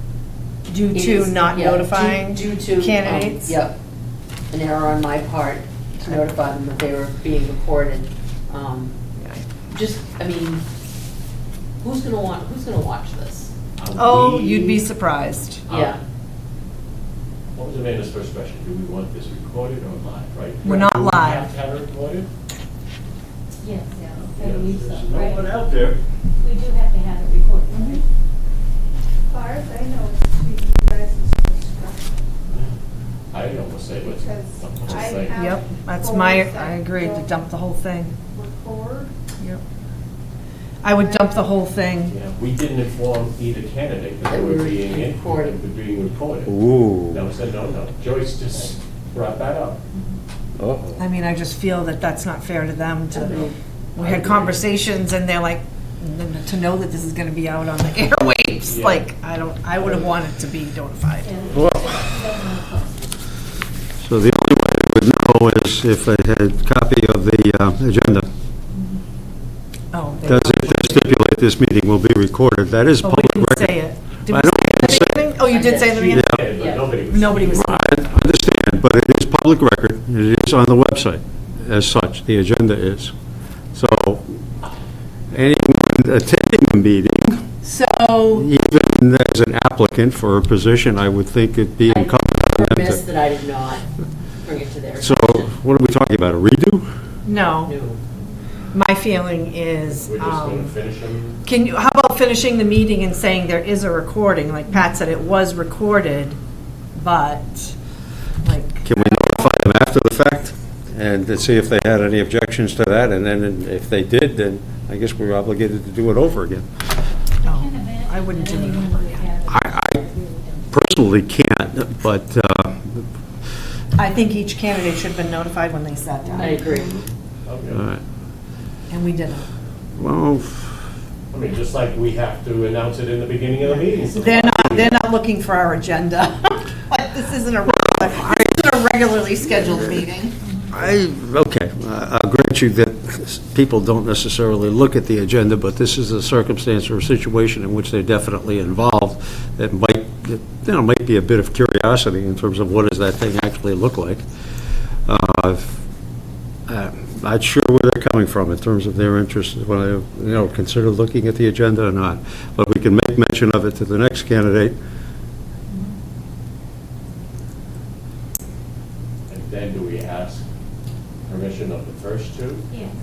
Due it to is- not yeah, due- notifying due to, um, candidates? Yep, an error on my part to notify them that they were being recorded. Um, Just, I mean, who's gonna want, who's gonna watch this? Oh, you'd be surprised. Um, Yeah. What was Amanda's first question? Do we want this recorded or live, right? We're not Do we live. have to have it recorded? Yes, yeah, I Yeah, believe so, There's no one Mm-hmm. right? out there. We do have to have it recorded, right? far as I know, it's between you guys and Swiss I almost say what's. Because I'm just I like- have- Yep, that's my, I agree, to dump the whole thing. Record. Yep. I would dump the whole thing. Yeah, we didn't inform either candidate that they That we were were being in, recorded. that being recorded. That Ooh. was a no-no. Joyce just brought that up. Uh-oh. I mean, I just feel that that's not fair to them to, we I had agree. conversations and they're like, to know that this is gonna be out on the airwaves, Yeah. like, I don't, I would have wanted to be notified. Yeah, we Well- just have to have it posted. So the only way I would know is if I had a copy of the uh, agenda. Oh, they- Does it does stipulate this meeting will be recorded? That is Oh, we public didn't record. say it. Did we say I it don't in the say it. beginning? Oh, you did say it in the beginning? Yeah. Yeah, but nobody was. Nobody was, I understand, but it is public record. It is on the website as such, the agenda is. So anyone attending the meeting, so, even as an applicant for a position, I would think it'd be I incumbent on them Remiss to... that I did not bring it to their So attention. what are we talking about, a redo? no, No. my feeling is, We're just gonna um, finish them. can you, how about finishing the meeting and saying there is a recording? Like Pat said, it was recorded, but, like, Can we notify them after the fact and to see if they had any objections to that? And then if they did, then I guess we're obligated to do it over again. no, Can't imagine I wouldn't that do it anyone over would again. have it. I, I personally can't, but uh, I think each candidate should have been notified when they sat I down, agree. Okay. all right. and we didn't. uh, well, I mean, just like we have to announce it in the beginning of the meeting. They're not, they're not looking for our agenda. Like, this isn't a, regular- this isn't a regularly scheduled meeting. I, okay, I- I'll grant you that people don't necessarily look at the agenda, but this is a circumstance or a situation in which they're definitely involved that might, that, you know, might be a bit of curiosity in terms of what does that thing actually look like. Uh, uh, Not sure where they're coming from in terms of their interest, whether, you know, consider looking at the agenda or not. But we can make mention of it to the next candidate. And then do we ask permission of the first two? Yes.